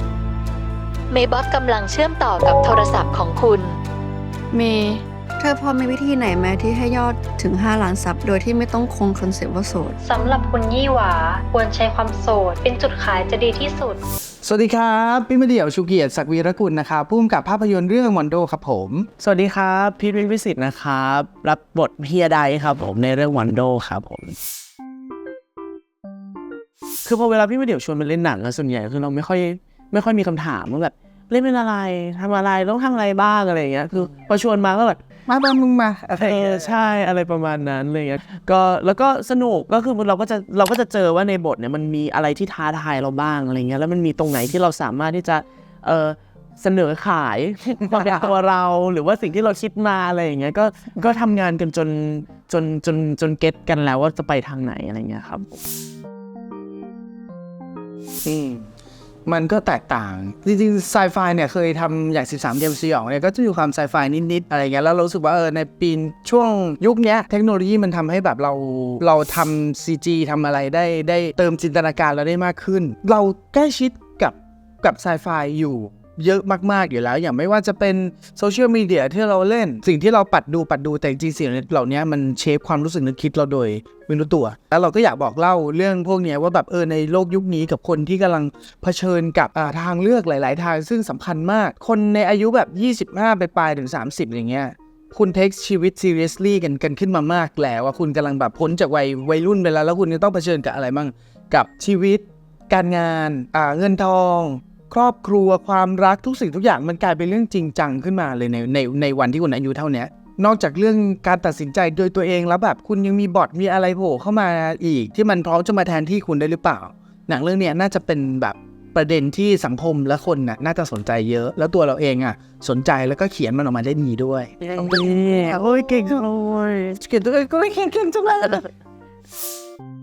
เมย์บอกกำลังเชื่อมต่อกับโทรศัพท์ของคุณ เมย์เธอพอมีวิธีไหนไหมที่ให้ยอดถึง 5 ล้านซับโดยที่ไม่ต้องคงคอนเซ็ปต์ว่าโสดสำหรับคุณยี่หวาควรใช้ความโสด เป็นจุดขายจะดีที่สุด สวัสดีครับพี่มาเดี่ยวชูเกียรติศักดิ์วีรกุลนะครับผู้กำกับภาพยนตร์เรื่องมอนโดครับผม สวัสดีครับพีทวินวิสิตนะครับ รับบทเฮียไดครับผมในเรื่องวันโดครับผม คือพอเวลาพี่มาเดี่ยวชวนไปเล่นหนังอะส่วนใหญ่คือเราไม่ค่อยไม่ค่อยมีคำถามว่าแบบเล่นเป็นอะไรทำอะไรต้องทำอะไรบ้างอะไรอย่างเงี้ยคือพอชวนมาก็แบบมาบ้านมึงมาอะไรเออใช่อะไรประมาณนั้นอะไรเงี้ยก็แล้วก็สนุกก็คือเราก็จะเราก็จะเจอว่าในบทเนี่ยมันมีอะไรที่ท้าทายเราบ้างอะไรเงี้ยแล้วมันมีตรงไหนที่เราสามารถที่จะเออเสนอขายความเป็นตัวเราหรือว่าสิ่งที่เราคิดมาอะไรอย่างเงี้ยก็ก็ทำงานกันจนจนจนจนเก็ตกันแล้วว่าจะไปทางไหนอะไรเงี้ยครับ อืมมันก็แตกต่าง จริงๆไซไฟเนี่ยเคยทำอย่าง 13เดียมสยองเนี่ยก็จะมีความไซไฟนิดๆอะไรเงี้ยแล้วเรารู้สึกว่าเออในปีนช่วงยุคนี้เทคโนโลยีมันทำให้แบบเราเราทำซีจีทำอะไรได้ได้เติมจินตนาการเราได้มากขึ้น เราใกล้ชิดกับกับไซไฟอยู่ เยอะมากๆอยู่แล้ว อย่างไม่ว่าจะเป็นโซเชียลมีเดียที่เราเล่น สิ่งที่เราปัดดูปัดดูแต่จริงๆสิ่งเหล่านี้มันเชฟความรู้สึกนึกคิดเราโดยไม่รู้ตัว แล้วเราก็อยากบอกเล่าเรื่องพวกนี้ว่าแบบเออในโลกยุคนี้กับคนที่กำลังเผชิญกับทางเลือกหลาย ๆ ทางซึ่งสำคัญมาก คนในอายุแบบ 25 ไปปลายถึง 30 อย่างเงี้ยคุณเทคชีวิต seriously กันกันขึ้นมามากแล้วว่าคุณกำลังแบบพ้นจากวัยวัยรุ่นไปแล้ว แล้วคุณจะต้องเผชิญกับอะไรบ้างกับชีวิต การงานเงินทอง ครอบครัวความรักทุกสิ่งทุกอย่างมันกลายเป็นเรื่องจริงจังขึ้นมาเลยในในในวันที่คุณอายุเท่าเนี้ยนอกจากเรื่องการตัดสินใจโดยตัวเองแล้วแบบคุณยังมีบอทมีอะไรโผล่เข้ามาอีก ที่มันพร้อมจะมาแทนที่คุณได้หรือเปล่า หนังเรื่องเนี้ยน่าจะเป็นแบบประเด็นที่สังคมและคนน่ะน่าจะสนใจเยอะ แล้วตัวเราเองอะ สนใจแล้วก็เขียนมันออกมาได้ดีด้วยโอ้ยเก่งจังเลยเขียนตัวเองก็ไม่เก่งเก่งจังเลย